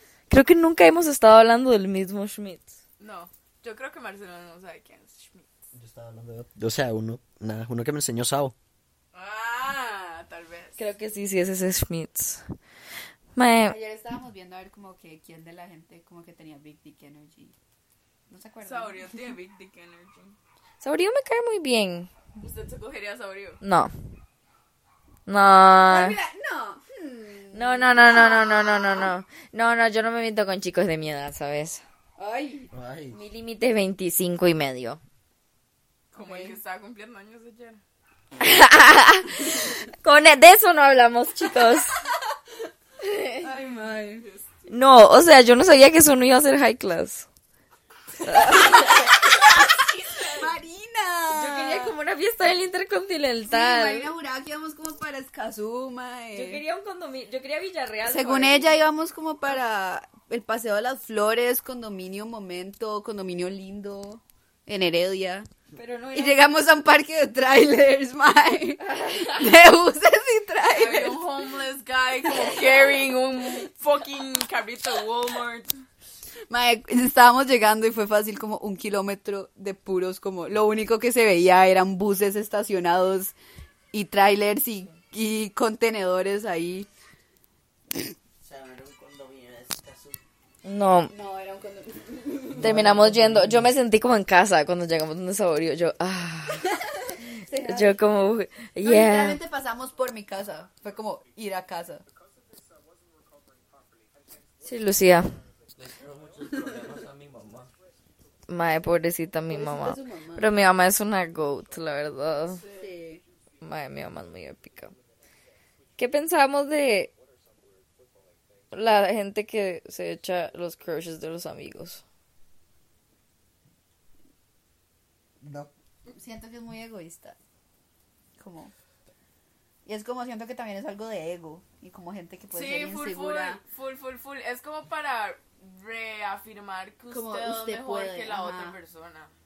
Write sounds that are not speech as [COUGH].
Creo que nunca hemos estado hablando del mismo Schmitz. No, yo creo que Marcelo no sabe quién es Schmidt. Yo estaba hablando de... O sea, uno, nada, uno que me enseñó Sao. Ah, tal vez. Creo que sí, sí es ese Schmitz. Mae, Ayer estábamos viendo a ver como que quién de la gente como que tenía Big Dick Energy. ¿No se acuerdan? [LAUGHS] Saurio tiene Big Dick Energy. Saurio me cae muy bien. ¿Usted se cogería a Saurio? No. No. Mira, no. hmm. No, no, no, no, no, no, no, no, no. No, no, yo no me miento con chicos de mi edad, ¿sabes? Ay, Ay. Mi límite es 25 y medio. [LAUGHS] Como el que estaba cumpliendo años ayer. Con de eso no hablamos, chicos. Ay, madre. No, o sea, yo no sabía que eso no iba a ser high class. Marina. Yo quería como una fiesta del Intercontinental. Marina juraba que íbamos como para Escazú, mae. yo quería un condominio, yo quería Villarreal. Según ella íbamos como para el Paseo de las Flores, condominio Momento, condominio lindo, en Heredia. Pero no Y llegamos a un parque de trailers, [LAUGHS] mae. De buses y Había trailers. un homeless guy [LAUGHS] como carrying un fucking carrito de Walmart. Mae, estábamos llegando y fue fácil como un kilómetro de puros, como lo único que se veía eran buses estacionados y trailers y, y contenedores ahí. O sea, era un condominio de Escazú. No, No, era un condominio. terminamos yendo. Yo me sentí como en casa cuando llegamos donde Saborío. Yo, ah. Yo como, yeah. Literalmente pasamos por mi casa. Fue como ir a casa. Sí, Lucía. Le creo muchos problemas a mi mamá. Mae, pobrecita mi mamá. Pero mi mamá es una goat, la verdad. Mae, mi mamá es muy épica. ¿Qué pensamos de la gente que se echa los crushes de los amigos? Siento que es muy egoísta. Como. Y es como siento que también es algo de ego. Y como gente que puede Sí, ser full, full, pues, insegura. full, full, full. Es como para reafirmar que Como usted, usted es mejor puede, que la ajá. otra persona.